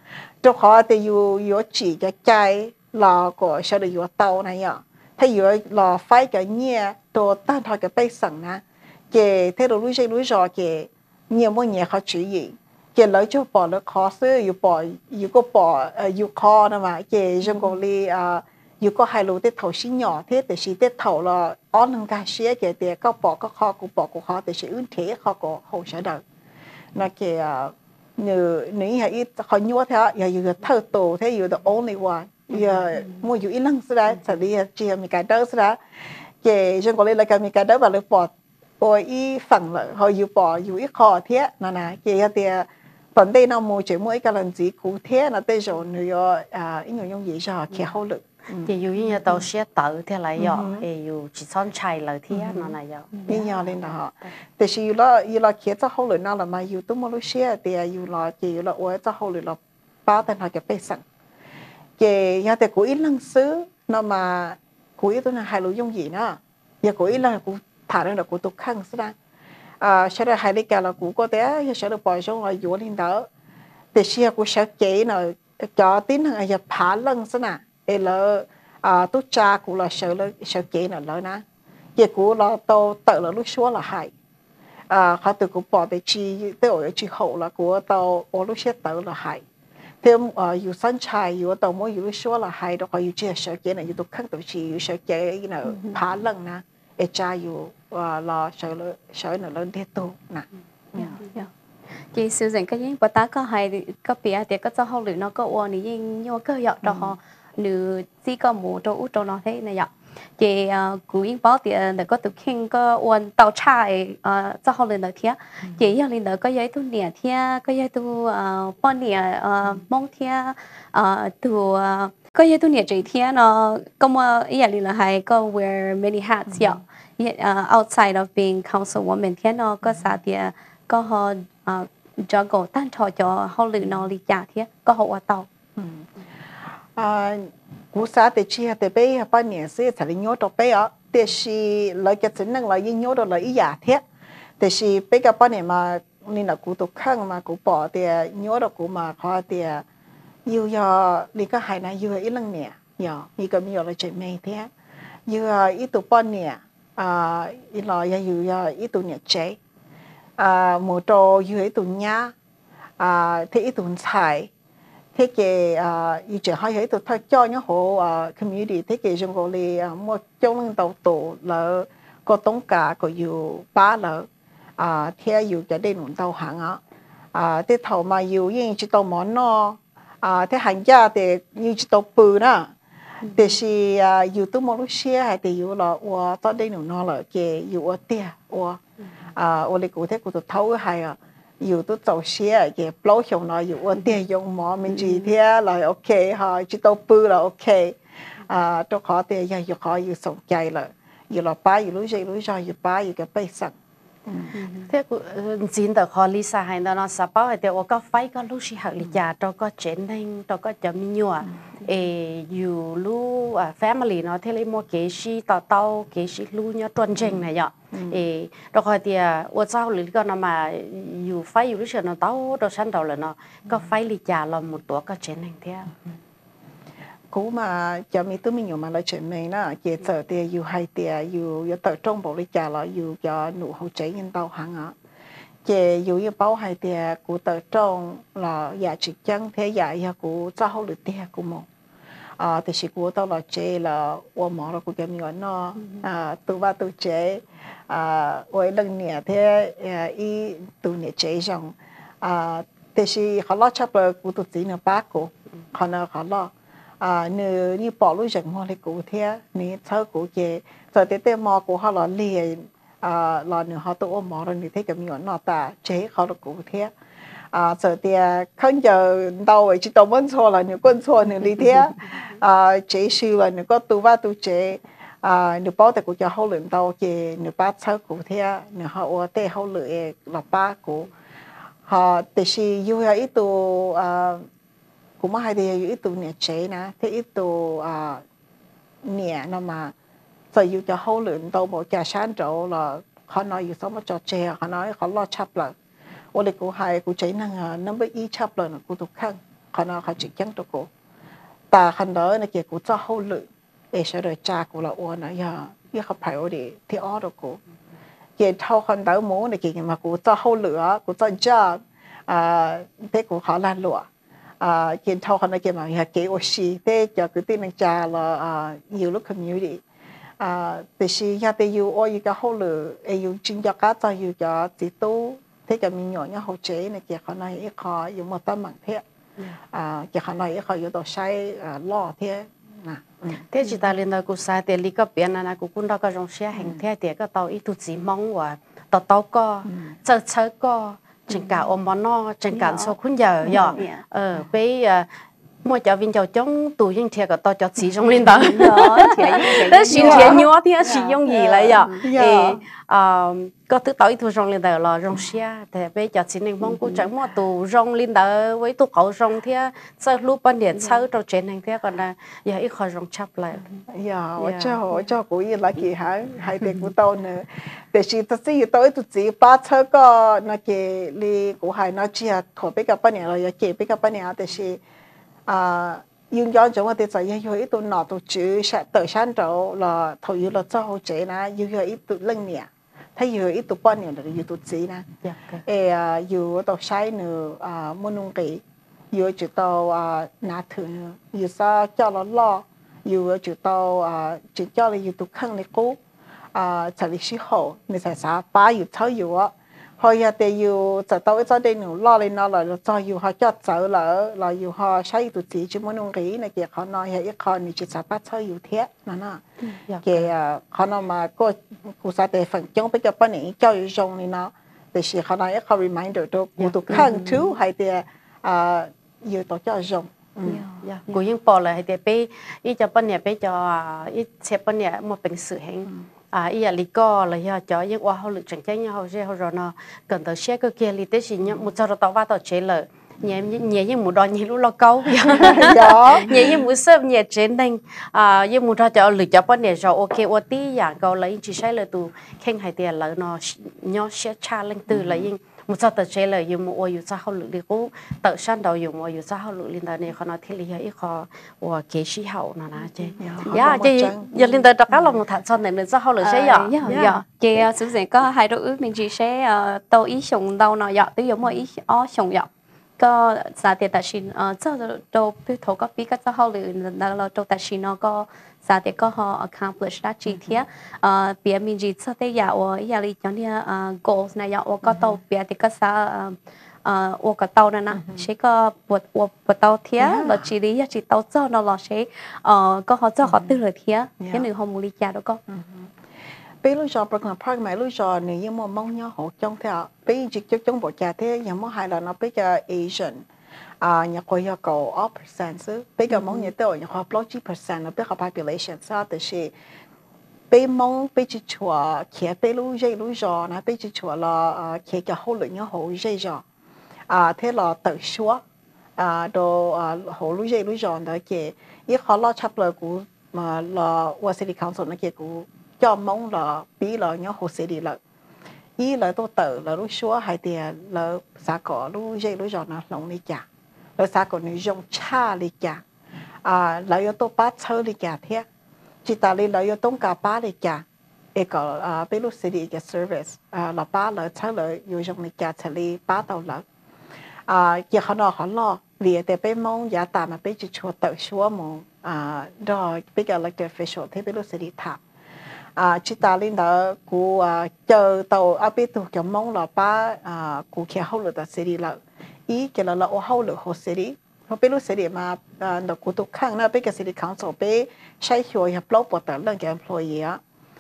Cho họ thì yêu yêu chỉ cái cái là của sao được yêu tàu này ạ. Thấy yêu là phải cái nhẹ đồ tan thôi cái bay sẵn nè kể thế đồ lúc chơi lúc rồi kể nhiều mỗi nhẹ họ chỉ gì. Kể lấy cho bỏ nó khó xưa yêu bỏ yêu có bỏ ờ, yêu khó nữa mà. Kể trong cổ li à 如果係路啲頭先 nhỏ thế thì 是啲頭咯，我能夠寫嘅啲個博個學個博個學，就是運氣學個好寫得。那嘅啊，你你係一很 nhỏ thế，又要偷渡 thế，要到 only one，又冇要一能是啦，就你啊只係咪計得是啦？嘅中國你嚟計咪計得，話你博我一份啦，佢要博要一學 thế，嗱嗱嘅一啲。本地那冇做每一個人只顧聽那對象，你要啊，應用用嘢就學好了。Thì dù như tàu xe tự thế lại yo thì dù chỉ son chạy lại thế nó này yo đi nhỏ lên đó thì chỉ là yêu là kia cho hậu lửa nào là mà yêu tôi mua lúc xe thì yêu là chỉ là ôi cho hậu lửa là ba tên họ cái bê sẵn. Cái nhà thì của ít lần xứ nó mà của ít tôi là hai lối dùng gì nữa giờ của ít là của thả ra là của tôi khăn xứ đó à sẽ là hai đứa cả là của có té sẽ được bỏ xuống là dũa lên đó thì xe của sẽ chế nó cho tin là giờ phá lần xứ nè ê là à tôi cha của là sợ là sợ chế nó lớn nè giờ của là tôi tự là lúc xưa là hại. À họ tự của bỏ để chi tôi ở chi hậu là của tôi ở lúc xưa tự là hại. Thêm ờ yêu sân trái yêu tàu mỗi yêu số là hay đó có yêu chia sẻ cái này yêu tục khắc tổ chỉ yêu sẻ cái cái nào phá lần na để cha ờ là sợ là sợ là lớn thế tu nè chị sử dụng cái những bữa ta có hay có bia thì có cho hậu lửa nó có uống thì nhưng nhưng có dọ đó họ nữ chỉ có một chỗ chỗ nó thế này dọ chị cú yên bảo thì để có tự khen có uống tàu chai cho hậu lửa nó thế chị giờ lên đó có giấy tu nè thế có giấy tu bao nè mong thế tu có giấy tu nè chị thế nó có mà giờ lên là hay có wear many hats dọ outside of being councilwoman thế nó có sao thì có họ cho cổ tan trò cho họ lử nó lý trả thế có hậu quả tàu à cú sa thì chia thì bây bao nhiêu sẽ phải nhớ được bây giờ thì là lấy cái chính năng là nhớ được là giả thế. Thì là bây cái bao nhiêu mà nên là cú tục khăn mà, cú bỏ thì nhớ được cú mà khó thì yêu giờ đi cái hai này yêu ít lần nè. Giờ như cái nhiều là chuyện mày thế. Yêu ít tụ bao nhiêu à ít là yêu ít tụ nhẹ chế. À một trò dưới tụ nhá. À thế ít tụ xài thế cái à, ý chỉ hay hết tôi cho những hộ à, community thế cái chúng gọi là mua trong những đầu tổ là có tổng cả có nhiều ba là à theo nhiều cái đến nụn đầu hàng á. À thế thầu mà nhiều những chỉ đầu món nó à thế hàng gia thì như chỉ đầu bự nữa ừ. thế thì à yêu tu mô lúc hay thì yêu là ua tới đến nụ nó là cái yêu tia ua ừ. à ở lấy cụ thế của tôi thấu hay à. 有都走些，也不老想了有问题用嘛，mình chỉ thế là ok ha, chỉ đâu bự là ok, à, tôi có thể là có có sống chạy là, có là ba, có lúc gì lúc giờ có ba, có cái bê sẵn thế cũng chín được họ lý sa hay nó sao bảo thì có phải có lúc xí học lý gia đó có chuyện nên đó có chấm nhua. Ê you lu family nó thế lấy mua cái gì tao tao cái gì lu nhá tuần trình này nhở. Ê đó coi thì ở sau lý cái nó mà you phải you lúc nó tao đó sáng đầu là nó có phải lý gia là một tổ có chuyện nên thế cú mà cho mi tôi mình nhiều mà nói chuyện mình nó chế sở thì yêu hay thì yêu yêu tờ trong bộ lý trả là yêu cho nụ hậu chế nhân tàu hàng ạ chế yêu yêu bao hay thì cú tờ trong là giả chỉ chân thế giả yêu cú cho hậu lực ờ, thì cú mong à thì chỉ cú tao là chế là ô mỏ là cú cái mình nó à tu ba tu chế à ôi lần nè thế à, ý tu nè chế rằng à thì chỉ họ lo chấp là cú tu chỉ là bác cú họ nó họ lo à nếu như bỏ lối rừng hoa thì cụ thế nếu thơ cụ chế giờ tết tới mò cụ họ là liền à là nếu họ tụ ôm mò rồi nữ thế cái miệng nọ ta chế họ là cụ thế à giờ tết không giờ đâu ấy chỉ tao muốn cho là nếu quên cho nữ lý thế à chế siêu là nếu có tu va tu chế à nếu bỏ tết cụ cho hậu lượng đâu chế nếu bắt thơ cụ thế nếu họ ô tê hậu lượng là ba cụ họ thì si yêu hay ít tu à kuma hade ju itu nia chena te itu a nia na ma so ju cho hô luyện đâu bộ cha sáng trộn là họ nói dù sống mà cho che họ nói họ lo chấp là ô lệ của hai của cháy năng à, nó mới y chấp là nó của tục khăn họ nói họ chỉ chắn cho cô ta khăn đó là kia của cho hô luyện để sau đời cha của là ô nói giờ giờ họ phải ô đi, thì ô đó cô kia thâu khăn đó muốn là kia mà của cho hô lửa của cho cha à thế của họ là lụa à kiến thâu hắn cái mà cái ở xí thế cho cái tin năng cha là à nhiều lúc community à thì xí nhà thì yêu ở cái hậu lửa yêu chính cho cá cho yêu cho tí tu thế cái mình nhỏ nhỏ hậu chế này cái hắn này khó yêu một tâm mạng thế à cái hắn này khó yêu đồ sai lo thế thế chỉ ta lên đó cũng sai thì lý cái biển này cũng cũng đó cái trong xe hành thế thì cái tàu ít tu chỉ mong và tàu tàu có chờ chờ có chẳng cả ôm món no chẳng cả dạ. số khún giờ dạ. giờ dạ. ờ với ờ, mỗi cho viên cho chống tủ những thiệt có to cho chỉ trong lên đó đó xin thiệt nhỏ thì chỉ dụng gì lại giờ có thứ tối thu rong lên đầu là rong xe. thì bây giờ chỉ nên mong cố tránh mua tù rong lên đầu với tụ cậu rong thì sau lúc ban điện sau trong trên này thì còn là giờ ít khỏi rong chắp lại giờ ở cho ở cho cô yên là kỳ hả hai tiền của tôi nữa Thế chỉ tất nhiên tôi tụ chỉ ba thơ có nó kì li của hai nó chia thổi bây giờ ban điện rồi giờ kì bây giờ ban điện để chỉ à nhưng do chúng ta giờ yêu yêu tụ nọ tụ chữ sẽ tự sản trâu là thầu yêu là cho hậu chế na yêu yêu tụ lưng nè thấy yêu yêu tụ bao nhiêu là yêu tụ chỉ na ê à, yêu tụ sai nữa à muốn nung kỹ yêu chỉ tụ à nà thử nữa yêu sa cho nó lo. Yêu chỉ tụ à chỉ cho là yêu tụ khăn này cố à xử lý sĩ hậu. Nên sẽ sa ba yêu thấu yêu họ ya để yêu giờ tao cho đây nụ lo lên nó là cho yêu họ cho chở lỡ là yêu họ xây tụ chỉ chứ muốn ông nghĩ này kìa họ nói hay họ ni chỉ sao bắt cho yêu thế nè nè kìa họ nói mà có cụ sa để phần chống bây giờ bên này cho yêu dùng này nó. Để chỉ họ nói họ reminder đó cụ tụ khăn chú hay để à yêu tổ cho dùng cụ yên bỏ lại bé ý cho bên này bé cho ý xếp bên này một bệnh sự hình à ý là lý là giờ cho những qua họ lựa chọn cái nhau sẽ họ rồi nó cần tới xe cái kia lý tế gì nhá một giờ tao vào tao chế lợi nhẹ nhẹ như một đòn nhẹ lúc lo câu. Nhẹ như một sớm nhẹ trên đây à như một trò cho lựa chọn vấn đề rồi ok ô tí à câu lấy chỉ sai là tụ khen hay tiền là nó nhỏ sẽ cha lên từ những một sao tờ chế là dùng một ô sao họ lựa đi cố tự san đầu dùng ô sao họ lựa lên đó này họ nói thế là ít họ và kế sĩ hậu nó nói chứ dạ. Chứ giờ lên đó đặc cá lòng thật sao này nên sao họ lựa sẽ giờ dạ chị sử dụng có hai đôi ước mình chỉ sẽ tàu ý dùng đâu nó dạ ví dụ mà ý ó dùng dạ có giá tiền tài chính ờ cho đồ biểu thổ có biết cái sao lựa là là đồ tài chính nó có giá tiền có họ accomplish đã chi tiết. Ờ bây mình chỉ cho tới giờ ở giờ đi cho nên goals này giờ ở có tàu bây thì có sao ờ ở cái tàu này nè. Sẽ có bột bột bột tàu thiệt là chỉ đi chỉ tàu cho nó là sẽ ờ có họ cho họ tư lời thiệt cái nữa họ muốn đi trả đó có bây lúc cho program park mà lúc cho nếu như mà mong nhau hộ trong theo bây chỉ cho trong bộ trà thế nhưng mà hai là nó bây giờ Asian à nhà coi nhà cầu all percent chứ bây giờ mong nhà tôi nhà khoa block chỉ percent nó bây giờ population. Sao thì sẽ bây mong bây chỉ chùa kia bây lúc dây lúc cho nó bây chỉ chùa là ờ, kia cái hậu lượng nhà hậu dây cho à thế là tự số à đồ ờ, hậu lúc dây lúc cho đó kia ít họ lo chấp lời của, mà là Washington Council nó kia của cho mong là bị là nhớ hồ sơ đi là ý là tôi tự là lúc xưa hai tiền là xã cổ lúc dây lúc giờ nó lòng đi chả là xã cổ nó dùng cha đi chả à là yếu tố bát sơ đi chả thế chỉ ta lên là yếu tố cả ba đi chả ê có à bên lúc city cái service. À là ba là sơ là yếu dùng đi chả chơi đi ba đầu là à giờ họ nó họ lo vì để bên mong giá tạm mà bên chỉ cho tự xua mong à rồi là cái official, thế bên lúc city tháp à chị ta lên đó cô à chờ tàu à biết tụ kiểu mong là ba à cô kia hậu lực tại city là ý cái là là ô hậu lực hồ city nó biết lúc city mà à nó cô tôi khăn nó biết cái city council bé sai hiểu hiệp lâu bộ tờ lên cái employee á.